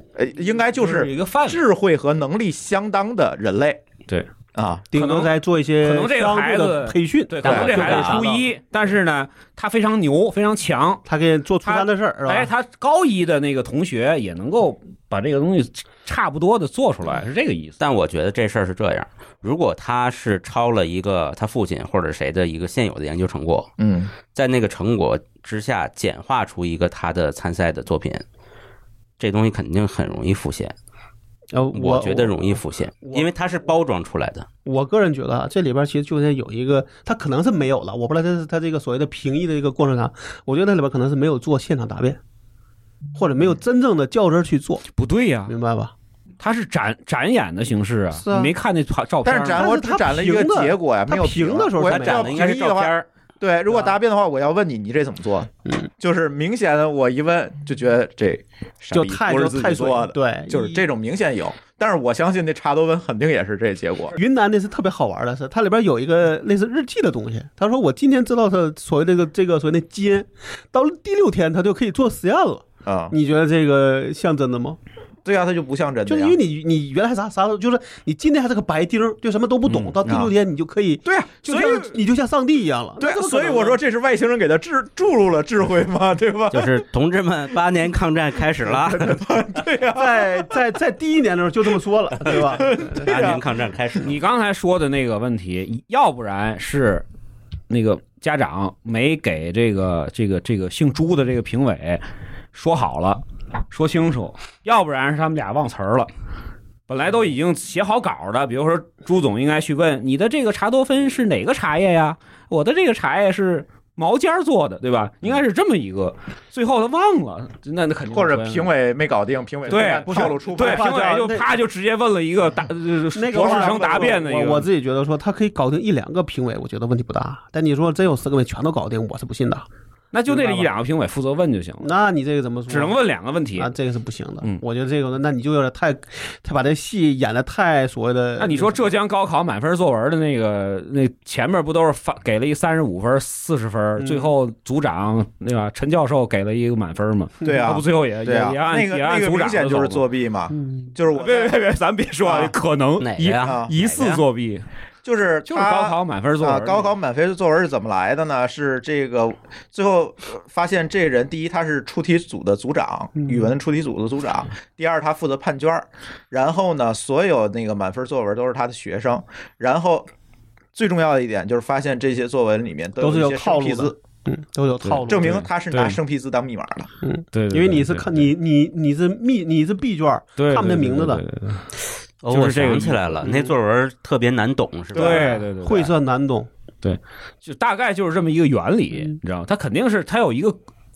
呃，应该就有是一个范围，智慧和能力相当的人类。对啊，顶多再做一些可能这个相孩对的子培训，对，可对能这就可孩以子达初到一，但是呢，他非常牛，非常强。他可以做初三的事儿，是吧？哎，他高一的那个同学也能够把这个东西差不多的做出来，是这个意思。但我觉得这事儿是这样：如果他是超了一个他父亲或者谁的一个现有的研究成果，嗯，在那个成果之下简化出一个他的参赛的作品，这东西肯定很容易复现。呃，我觉得容易复现，我因为它是包装出来的。我个人觉得啊，这里边其实就在有一个，他可能是没有了，我不知道他他这个所谓的评议的这个过程上，我觉得那里边可能是没有做现场答辩，或者没有真正的较真儿去做，不对呀、明白吧？他是展展演的形式啊，是啊你没看那照照片但吗？是展我只展了一个但是他结果呀，没他有评的时候我他要展要的应该是评议照的话片，儿，对，如果对吧答辩的话，我要问你，你这怎么做？嗯，就是明显的，我一问就觉得这傻就逼太不就是自太己水做了，的，对，就是这种明显有。但是我相信那查多温肯定也是这结果。云南那是特别好玩的是，它里边有一个类似日记的东西。他说我今天知道他所谓这个这个所谓的基因，到第六天他就可以做实验了。啊、你觉得这个像真的吗？对呀、它就不像真就的是呀因为。你你原来啥啥都就是你今天还是个白丁儿，就什么都不懂，嗯到第啊六天你就可以，对呀、就所以像你就像上帝一样了。对啊啊那怎，么可所以能我呢说这是外星人给他智注入了智慧嘛，对吧？就是同志们，八年抗战开 始了，在在在第一年的时候就这么说了，对 吧？八年抗战开始了。你刚才说的那个问题，要不然是那个家长没给这个这个这个姓朱的这个评委说好了，说清楚；要不然是他们俩忘词儿了。本来都已经写好稿的，比如说朱总应该去问你的这个茶多酚是哪个茶叶呀？我的这个茶叶是毛尖儿做的，对吧？应该是这么一个，最后他忘了，那那肯 定或者不会啊评委没搞定，评委对不套路出对牌。评委就那啪就直接问了一个答呃那个博士生答辩的一我个，我自己觉得说他可以搞定一两个评委，我觉得问题不大。但你说真有十个没全都搞定，我是不信的。那就那一两个评委负责问就行了，那你这个怎么说？只能问两个问题啊，。这个是不行的。嗯我觉得这个，那你就有点太，太把这戏演的太所谓的。那你说浙江高考满分作文的那个，那前面不都是发给了一三十五分、四十分，嗯最后组长对吧？陈教授给了一个满分嘛？对他啊不，最后也也对啊也，按那个也那按个组明长显就是的走吗。作弊嘛，嗯，就是我别别别，咱别说啊可能哪个疑呀？啊疑似作弊，就是哎就是他高考满分作啊，文。高考满分作文是怎么来的呢？是这个最后呃发现这人，第一他是出题组的组长，嗯语文出题组的组长；第二他负责判卷儿，然后呢，所有那个满分作文都是他的学生。然后最重要的一点就是发现这些作文里面都是有有一些生套路僻的字，嗯，都有套路。证明对他是拿对生僻字当密码的。对，对因为你是对看对你你你是密你是 B 卷儿，对看不见对名字的对对对哦，就我是这个嗯想起来了，那作文特别难懂，是吧？对对对，晦涩难懂。就大概就是这么一个原理，嗯你知道吗？它肯定是它有一个